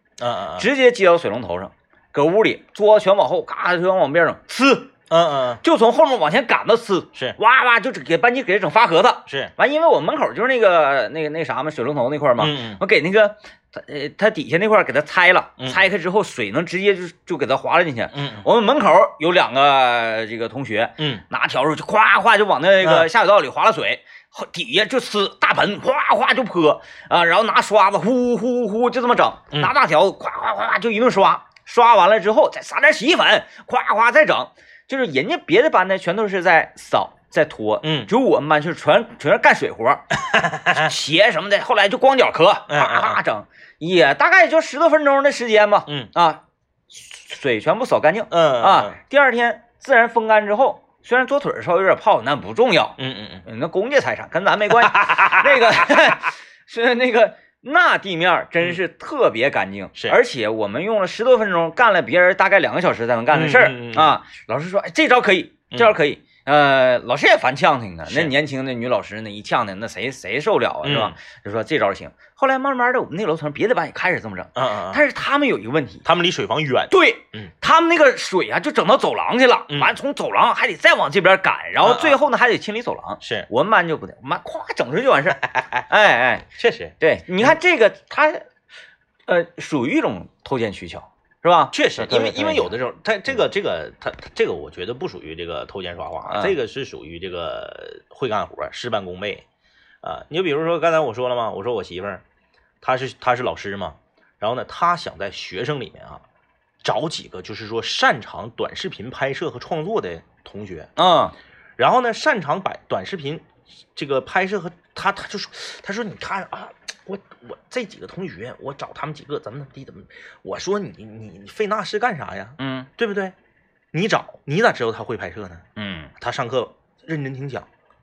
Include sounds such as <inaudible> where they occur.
嗯嗯直接接到水龙头上，搁屋里桌全往后，嘎全往边上呲，嗯嗯就从后面往前赶到呲，是哇哇就给班级给整发疙瘩。是，完，因为我门口就是那个那个那啥嘛，水龙头那块儿嘛，嗯我给那个它呃它底下那块儿给它拆了，嗯拆开之后水能直接就就给它滑了进去。嗯我们门口有两个呃这个同学嗯拿笤帚就夸夸就往那个嗯下水道里滑了水，后底下就呲大盆，哗哗就泼啊，然后拿刷子呼呼呼就这么整，嗯拿大笤帚夸夸夸就一顿刷，刷完了之后再撒点洗衣粉，夸夸再整。就是人家别的班呢，全都是在扫在拖，嗯只有我们班就是全全是干水活儿， <laughs> 鞋什么的，后来就光脚壳，嗯嗯啪啪整，也大概也就十多分钟的时间吧，嗯啊，水全部扫干净嗯啊，，第二天自然风干之后，虽然左腿儿稍微有点泡，那不重要，嗯嗯嗯嗯那公家财产跟咱没关系。那 <laughs> 个是那个那地面儿真是特别干净，嗯是而且我们用了十多分钟，干了别人大概两个小时才能干的事儿、嗯嗯嗯啊。老师说，哎，这招可以，嗯这招可以。呃，老师也烦呛挺的，是嗯那年轻的女老师那一呛的，那谁谁受不了啊，是吧？就说这招行。后来慢慢的，我们那楼层别的班也开始这么整，嗯嗯嗯，但是他们有一个问题，他们离水房远，对，嗯他们那个水啊，就整到走廊去了，嗯完从走廊还得再往这边赶，然后嗯嗯最后呢还得清理走廊。是，我们班就不得，我们班咵整出去就完事儿。哎哎，确实对，你看这个他，呃，属于一种偷奸取巧，是吧？确实，对因为对对因为有的时候，他这个这个他他这个，我觉得不属于这个偷奸耍滑啊，嗯这个是属于这个会干活，事半功倍啊。你就比如说刚才我说了嘛，我说我媳妇儿，她是她是老师嘛，然后呢，她想在学生里面啊找几个就是说擅长短视频拍摄和创作的同学，嗯然后呢，擅长摆短视频这个拍摄和他，他就说，他说你看啊，我我这几个同学，我找他们几个怎么怎么地怎么，我说你你你费那事干啥呀？嗯对不对？你找你咋知道他会拍摄呢？嗯他上课认真听讲，